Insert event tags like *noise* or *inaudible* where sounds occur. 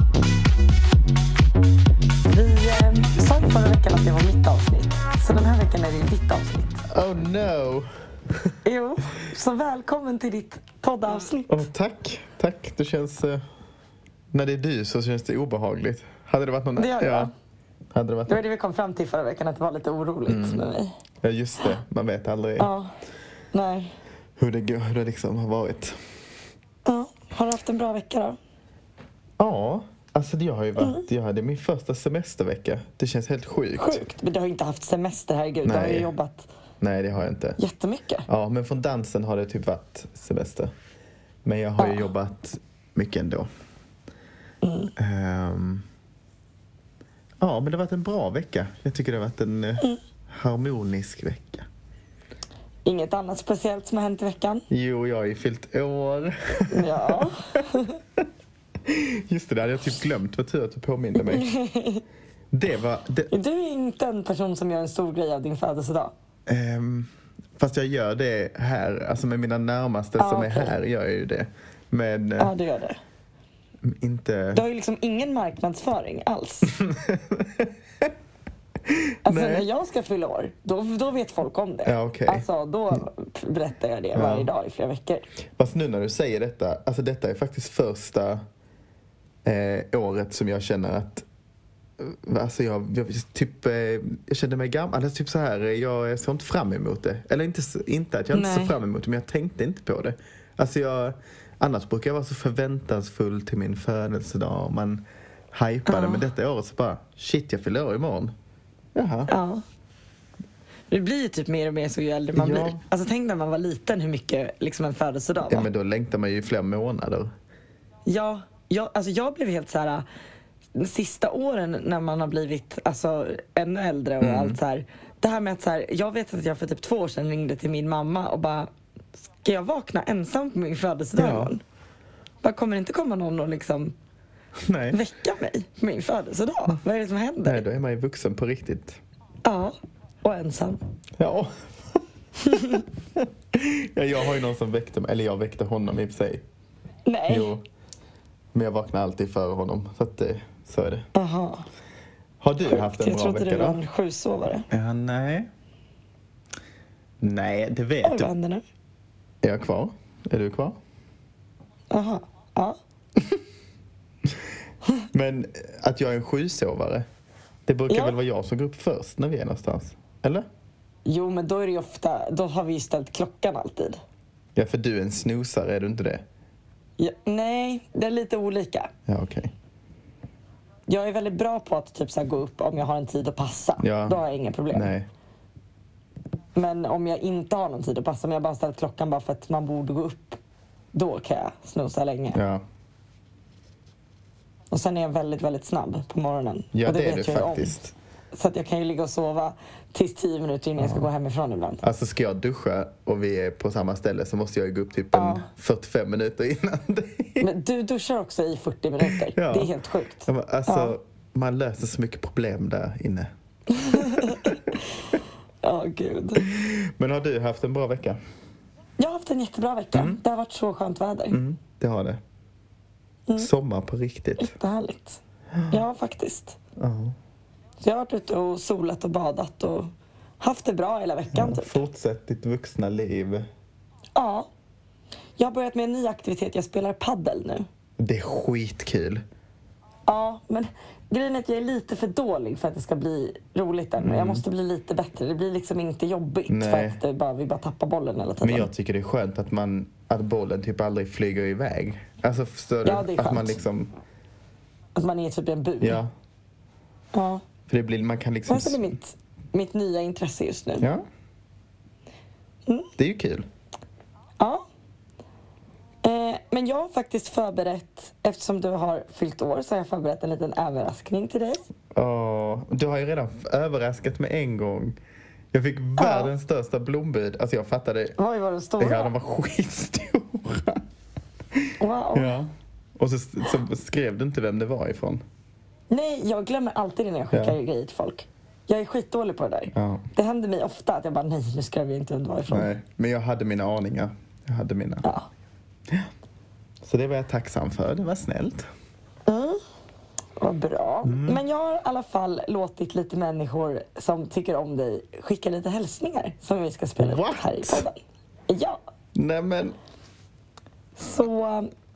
Oh, Jo, så välkommen till ditt poddavsnitt. Åh, Oh, tack, tack. Det känns... Eh, när det är du så känns det obehagligt. Hade det varit någon... Det gör det, va? Hade det varit Det var det vi kom fram till förra veckan, att det var lite oroligt med mig. Ja, just det. Man vet aldrig Ja, nej. hur det går, hur det liksom har varit. Ja. Har du haft en bra vecka då? Ja, alltså jag har ju Mm. varit... Jag hade min första semestervecka. Det känns helt sjukt. Sjukt, men du har ju inte haft semester, herregud. Du har ju Nej. jobbat Nej, det har jag inte. jättemycket. Ja, men från dansen har det typ varit semester. Men jag har ju jobbat mycket ändå. Mm. Ehm, ja, men det har varit en bra vecka. Jag tycker det har varit en eh, Mm. harmonisk vecka. Inget annat speciellt som har hänt i *laughs* veckan? Jo, jag har ju fyllt år. *laughs* Ja. Just det, det hade jag typ glömt. Vad tur att du *laughs* påminde mig. Det var... Det, Du är inte en person som gör en stor grej av din födelsedag. ehm, fast jag gör det här, alltså med mina närmaste Ja, som är okej. här gör jag ju det. Men eh, Ja, du gör det. inte... Du har ju liksom ingen marknadsföring *laughs* alls. Alltså Nej. när jag ska fylla år, då, då vet folk om det. Ja, okej. Alltså då berättar jag det varje dag i flera veckor. Fast nu när du säger detta, alltså detta är faktiskt första eh, året som jag känner att eh, Alltså jag, jag, typ, eh, jag kände mig gammal. Alltså typ så här, eh, jag såg inte fram emot det. Eller inte, så- inte att jag inte Nej. såg fram emot det, men jag tänkte inte på det. Alltså jag, annars brukar jag vara så förväntansfull till min födelsedag. och Man hypade, men detta året så bara shit, jag fyller år imorgon. Jaha. Ja. Det blir ju typ mer och mer så ju äldre man Ja. blir. Alltså tänk när man var liten hur mycket liksom en födelsedag Ja, var. men då längtar man ju i flera månader. Ja, jag, alltså jag blev helt så här... De sista åren när man har blivit alltså, ännu äldre Mm. och allt så här. Det här med att så här, jag vet att jag för typ två år sedan ringde till min mamma och bara Ska jag vakna ensam på min födelsedag Ja. imorgon? Bara, kommer det inte komma någon och liksom Nej. väcka mig på min födelsedag? Vad är det som händer? Nej, då är man ju vuxen på riktigt. Ja, och ensam. Ja. *laughs* ja, jag har ju någon som väckte mig, eller jag väckte honom i och för sig. Nej. Jo. Men jag vaknar alltid före honom, så att det, så är det. Jaha. Har du haft en Jag bra trodde vecka det var då? en sjusovare. Ja, nej. Nej, det Oj, vet vad du. händer nu? Är jag kvar? Är du kvar? Jaha. Ja. Men eh, att jag är en sjusovare, det brukar Ja. väl vara jag som går upp först när vi är någonstans? Eller? Jo, men då är det ju ofta, då har vi ju ställt klockan alltid. Ja, för du är en snosare, är du inte det? Ja, nej, det är lite olika. Ja, okej. Jag är väldigt bra på att typ så här, gå upp om jag har en tid att passa. Ja. Då har jag inga problem. Nej. Men om jag inte har någon tid att passa, om jag bara ställt klockan bara för att man borde gå upp, då kan jag snusa länge. Ja. Och sen är jag väldigt, väldigt snabb på morgonen. Ja, och det, är vet du jag ju om. faktiskt. Så att jag kan ju ligga och sova tills tio minuter innan jag ska gå hemifrån ibland. Alltså ska jag duscha och vi är på samma ställe så måste jag ju gå upp typ en Ja. 45 minuter innan *laughs* dig. Men du duschar också i 40 minuter. Ja. Det är helt sjukt. Jag bara, Alltså, Ja. man löser så mycket problem där inne. Ja, gud. Men har du haft en bra vecka? Jag har haft en jättebra vecka. Det har varit så skönt väder. Mm, det har det. Mm. Sommar på riktigt. Jättehärligt. Ja, faktiskt. Ja. Så jag har varit ute och solat och badat och haft det bra hela Mm. veckan. Typ. Fortsätt ditt vuxna liv. Ja. Jag har börjat med en ny aktivitet. Jag spelar paddel nu. Det är skitkul. Ja, men grejen är att jag är lite för dålig för att det ska bli roligt än. Jag måste bli lite bättre. Det blir liksom inte jobbigt för Mm. Nej. att det bara, vi bara tappar bollen hela tiden. Men jag tycker det är skönt att, man, att bollen typ aldrig flyger iväg. Alltså förstår du? Ja, det är att man skönt. liksom, Att man är typ i en bur. ja. ja. För det blir, man kan liksom... Men så är det mitt, mitt nya intresse just nu. Ja. Mm. Det är ju kul. Ja. Eh, men jag har faktiskt förberett, eftersom du har fyllt år, så har jag förberett en liten överraskning till dig. Åh, du har ju redan f- överraskat mig en gång. Jag fick världens största blombud. Alltså jag fattade. Vad var den stora? Ja, de var skitstora. Wow. Ja. Och så, så skrev du inte vem det var ifrån. Nej, jag glömmer alltid det när jag skickar Ja. grejer till folk. Jag är skitdålig på det där. Ja. Det händer mig ofta att jag bara, nej, nu skrev jag inte varifrån. Nej, men jag hade mina aningar. Jag hade mina. Ja. Så det var jag tacksam för. Det var snällt. Mm. Vad bra. Mm. Men jag har i alla fall låtit lite människor som tycker om dig skicka lite hälsningar som vi ska spela upp What? här i podden. Ja, Nej men, så um,